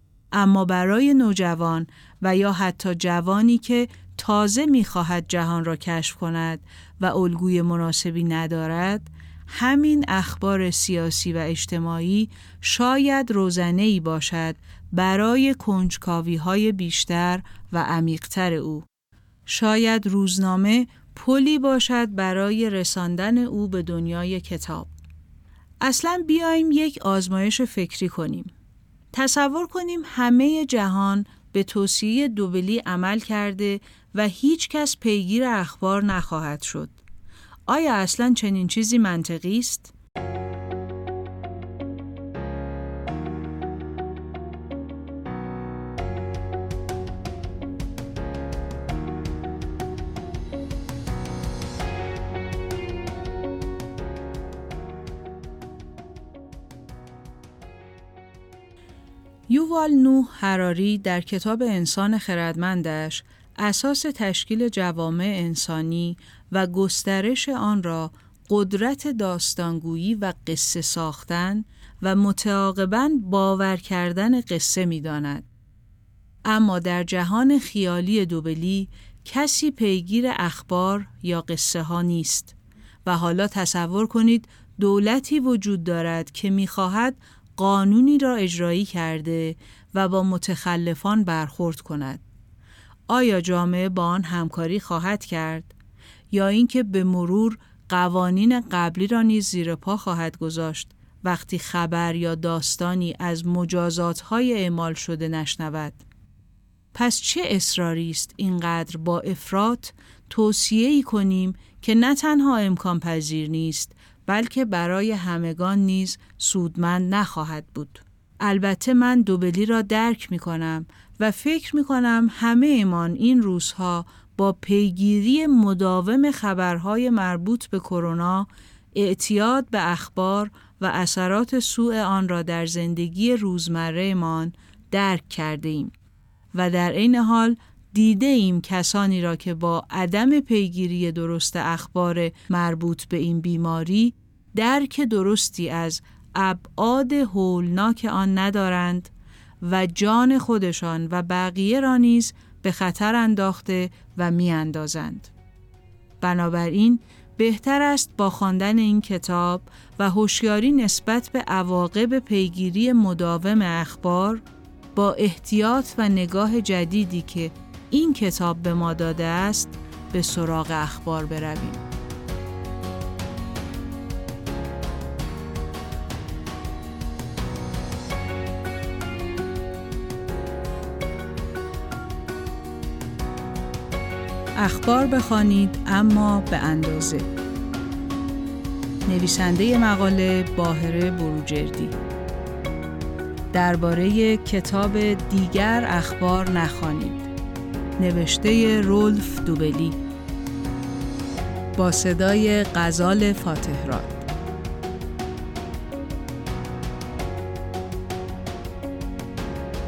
اما برای نوجوان و یا حتی جوانی که تازه می خواهد جهان را کشف کند و الگوی مناسبی ندارد همین اخبار سیاسی و اجتماعی شاید روزنه ای باشد برای کنجکاوی های بیشتر و عمیقتر او. شاید روزنامه پلی باشد برای رساندن او به دنیای کتاب. اصلا بیایم یک آزمایش فکری کنیم. تصور کنیم همه جهان به توصیه دوبلی عمل کرده و هیچ کس پیگیر اخبار نخواهد شد. آیا اصلا چنین چیزی منطقی است؟ یووال نوح هراری در کتاب انسان خردمندش اساس تشکیل جوامع انسانی و گسترش آن را قدرت داستانگویی و قصه ساختن و متعاقبا باور کردن قصه می داند. اما در جهان خیالی دوبلی کسی پیگیر اخبار یا قصه ها نیست و حالا تصور کنید دولتی وجود دارد که می‌خواهد قانونی را اجرایی کرده و با متخلفان برخورد کند. آیا جامعه با آن همکاری خواهد کرد یا اینکه به مرور قوانین قبلی را نیز زیر پا خواهد گذاشت وقتی خبر یا داستانی از مجازات های اعمال شده نشنود پس چه اصراری است اینقدر با افراط توصیه ای کنیم که نه تنها امکان پذیر نیست بلکه برای همگان نیز سودمند نخواهد بود. البته من دوبلی را درک می کنم و فکر می کنم همه ایمان این روزها با پیگیری مداوم خبرهای مربوط به کرونا اعتیاد به اخبار و اثرات سوء آن را در زندگی روزمرهمان درک کرده ایم و در عین حال دیده ایم کسانی را که با عدم پیگیری درست اخبار مربوط به این بیماری درک درستی از ابعاد هولناک آن ندارند و جان خودشان و بقیه را نیز به خطر انداخته و می اندازند. بنابراین بهتر است با خواندن این کتاب و هوشیاری نسبت به عواقب پیگیری مداوم اخبار با احتیاط و نگاه جدیدی که این کتاب به ما داده است به سراغ اخبار برویم. اخبار بخوانید اما به اندازه. نویسنده مقاله باهره بروجردی. درباره کتاب دیگر اخبار نخوانید. نوشته رولف دوبلی با صدای غزال فاتحراد